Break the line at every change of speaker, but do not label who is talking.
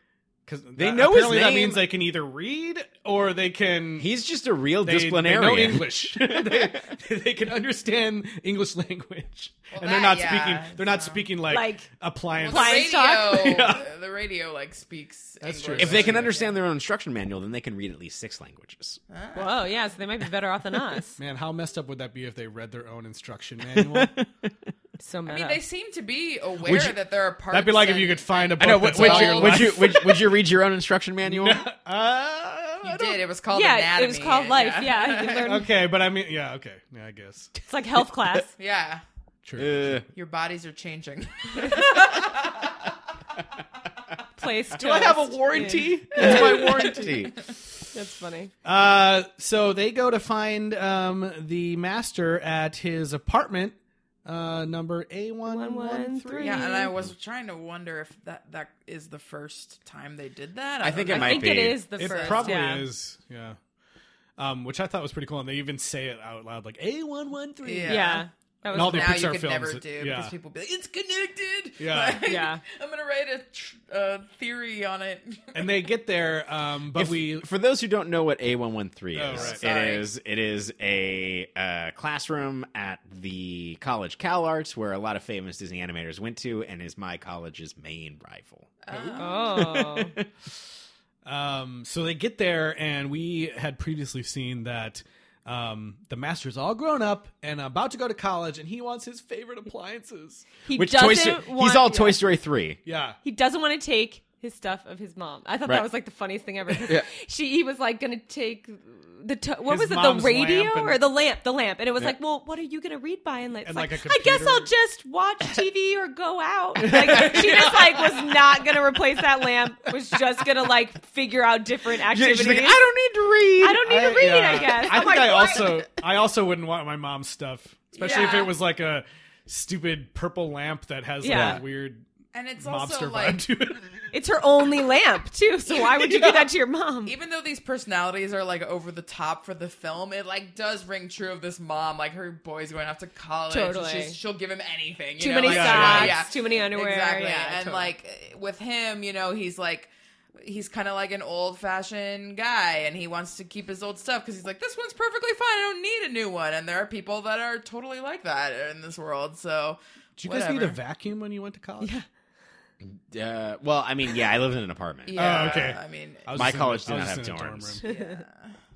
because
They know his
apparently that
name.
means they can either read or they can.
He's just a real
they, they
disciplinarian.
know English. they, they can understand English language,
Well,
and they're
that,
not
yeah,
speaking. They're not
so-
speaking like,
Like-
appliance.
Appliance.
radio,
talk.
the radio like speaks.
That's
English.
true.
If they can understand their own instruction manual, then they can read at least six languages.
Whoa, yeah. So they might be better off than us.
Man, how messed up would that be if they read their own instruction manual?
So meta.
I mean, they seem to be aware
Would you-
that there are parts.
That'd be like if
and-
you could find a book.
I know. Would,
that's
would
about
you,
your
would,
life.
you, would, you- would you read your own instruction manual?
Uh,
You did. It was called
yeah,
anatomy.
it was called life. Yeah, you can learn.
okay, but I mean, yeah, okay, yeah, I guess.
It's like health class.
Yeah.
True.
Uh,
Your bodies are changing.
Place.
Do I have a warranty?
that's my warranty.
That's funny.
Uh, so they go to find um, the master at his apartment, uh, number A one one three.
yeah, and I was trying to wonder if that that is the first time they did that.
I think
don't
it
know.
I
might
think
be.
it is the
It
first.
probably
yeah.
is. Yeah. Um, which I thought was pretty cool, and they even say it out loud, like A one one three.
Yeah. That was
And all the
Now you
Pixar
could
films
never
that-
do
yeah.
because people be like, it's connected.
Yeah.
Like,
Yeah.
I'm gonna write a tr- uh, theory on it.
And they get there, um, but
If-
we
for those who don't know what A113
Oh,
is,
right.
Sorry.
it is it is a uh, classroom at the College CalArts where a lot of famous Disney animators went to, and is my college's main rival.
Uh,
Oh,
Um, so they get there, and we had previously seen that um, the master's all grown up and about to go to college, and he wants his favorite appliances.
he
Which Toy
doesn't.
Story,
want,
he's all
yeah.
Toy Story three.
Yeah.
He doesn't want to take his stuff of his mom. I thought
Right.
that was like the funniest thing ever. She he was like going to take the to- what
His
was it the
mom's
radio
lamp and-
or the lamp the lamp and it was like well what are you going to read by and, like,
And,
like,
like, a
I guess
computer.
I'll just watch TV or go out. Like she just like was not going to replace that lamp. Was just going to like figure out different
She's
activities.
like, I don't need to read.
I don't need to read. I guess
I
I'm
think
like,
I
"What?"
also I also wouldn't want my mom's stuff, especially if
Yeah.
it was like a stupid purple lamp that has
Yeah.
like a weird
and it's also
mobster
like
vibe to it.
It's her only lamp too. So why would you do that to your mom?
even though these personalities are like over the top for the film, it like does ring true of this mom. Like her boy's going off to college. and
Totally.
she's- she'll give him anything. you
Too
know,
many
like,
socks,
too many underwear,
Exactly.
yeah,
and
totally.
like with him, you know, he's like. He's kind of like an old fashioned guy and he wants to keep his old stuff because he's like, this one's perfectly fine. I don't need a new one. And there are people that are totally like that in this world. So,
Did you guys need a
whatever.
vacuum when you went to college? Yeah.
Uh, well, I mean, yeah, I live in an apartment.
Yeah,
Oh, okay.
I mean,
I was
My
just in-
college did
I was
not
just
have
in a dorm
dorms.
room.